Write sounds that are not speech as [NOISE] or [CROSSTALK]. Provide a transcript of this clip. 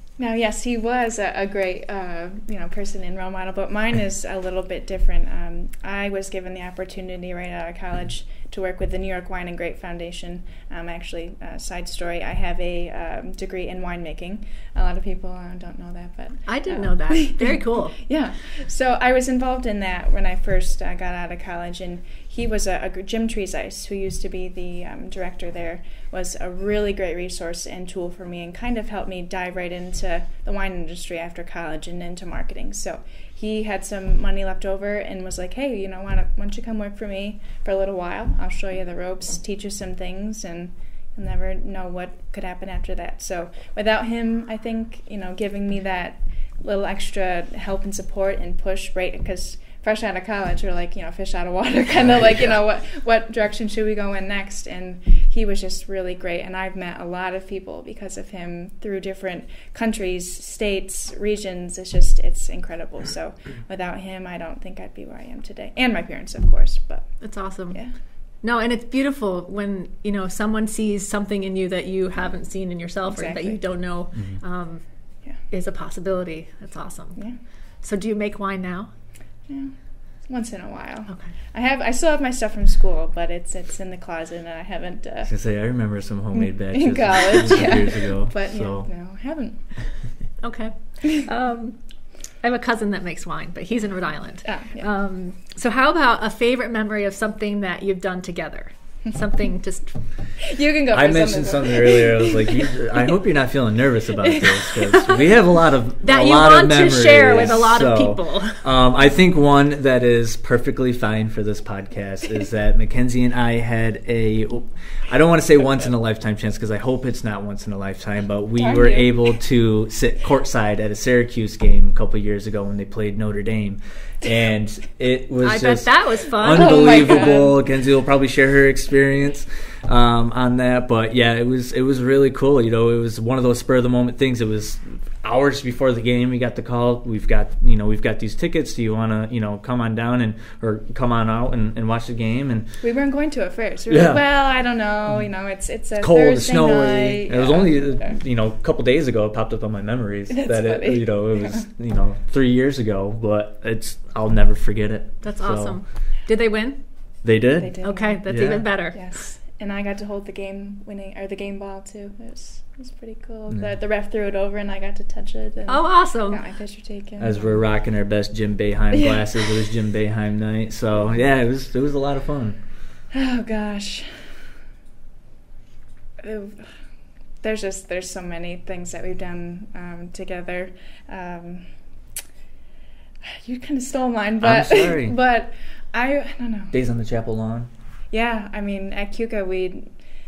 Now, yes, he was a, a great, uh, you know, person and role model, but mine is a little bit different. Um, I was given the opportunity right out of college to work with the New York Wine and Grape Foundation. Um, actually, uh, side story, I have a um, degree in winemaking. A lot of people uh, don't know that, but I didn't uh, know that. Very [LAUGHS] cool. yeah. So I was involved in that when I first uh, got out of college, and he was a, a Jim Trezise, who used to be the um, director there, was a really great resource and tool for me, and kind of helped me dive right into the wine industry after college and into marketing. So he had some money left over and was like, "Hey, you know, why don't, why don't you come work for me for a little while? I'll show you the ropes, teach you some things, and." You'll never know what could happen after that. So, without him, I think, you know, giving me that little extra help and support and push right because fresh out of college we're like you know fish out of water [LAUGHS] kind of like you know what what direction should we go in next and he was just really great and i've met a lot of people because of him through different countries states regions it's just it's incredible so without him i don't think i'd be where i am today and my parents of course but It's awesome. yeah No, and it's beautiful when you know someone sees something in you that you haven't seen in yourself or that you don't know um, Yeah. is a possibility. That's awesome. yeah So, do you make wine now? Yeah once in a while. Okay. I have I still have my stuff from school, but it's it's in the closet and I haven't. Uh, I was gonna say I remember some homemade [LAUGHS] batches in college, yeah. years ago. but so. yeah, no, I haven't. [LAUGHS] Okay. [LAUGHS] Um, I have a cousin that makes wine, but he's in Rhode Island. Ah, yeah. Um, so, how about a favorite memory of something that you've done together? Something just you can go. I mentioned something. something earlier. I was like, you, I hope you're not feeling nervous about [LAUGHS] this because we have a lot of that a you lot want of to share with a lot of people. Um, I think one that is perfectly fine for this podcast is [LAUGHS] that Mackenzie and I had a, I don't want to say once in a lifetime chance because I hope it's not once in a lifetime, but we Darn were you. able to sit courtside at a Syracuse game a couple years ago when they played Notre Dame, and it was I bet just that was fun. Oh unbelievable. Kenzie will probably share her experience um, on that, but yeah, it was it was really cool. You know, it was one of those spur of the moment things. It was hours before the game. We got the call. We've got you know we've got these tickets. Do you want to you know come on down and or come on out and, and watch the game? And We weren't going to at first. We were Yeah. like, well, I don't know. You know, it's it's a cold, Thursday snowy. night. It was only uh, you know a couple days ago. It popped up on my memories That's that it you know it was you know three years ago, but it's I'll never forget it. That's So, awesome. Did they win? They did. They did. Okay, that's Yeah. even better. Yes, and I got to hold the game winning or the game ball too. It was it was pretty cool. Yeah. The, the ref threw it over, and I got to touch it. And Oh, got awesome. my picture taken. As we're rocking our best Jim Boeheim glasses, it was Jim Boeheim night. So yeah, it was it was a lot of fun. Oh gosh. Ew. There's just there's so many things that we've done um, together. Um, you kind of stole mine, but sorry. [LAUGHS] but I, I don't know. Days on the chapel lawn. Yeah, I mean at Keuka we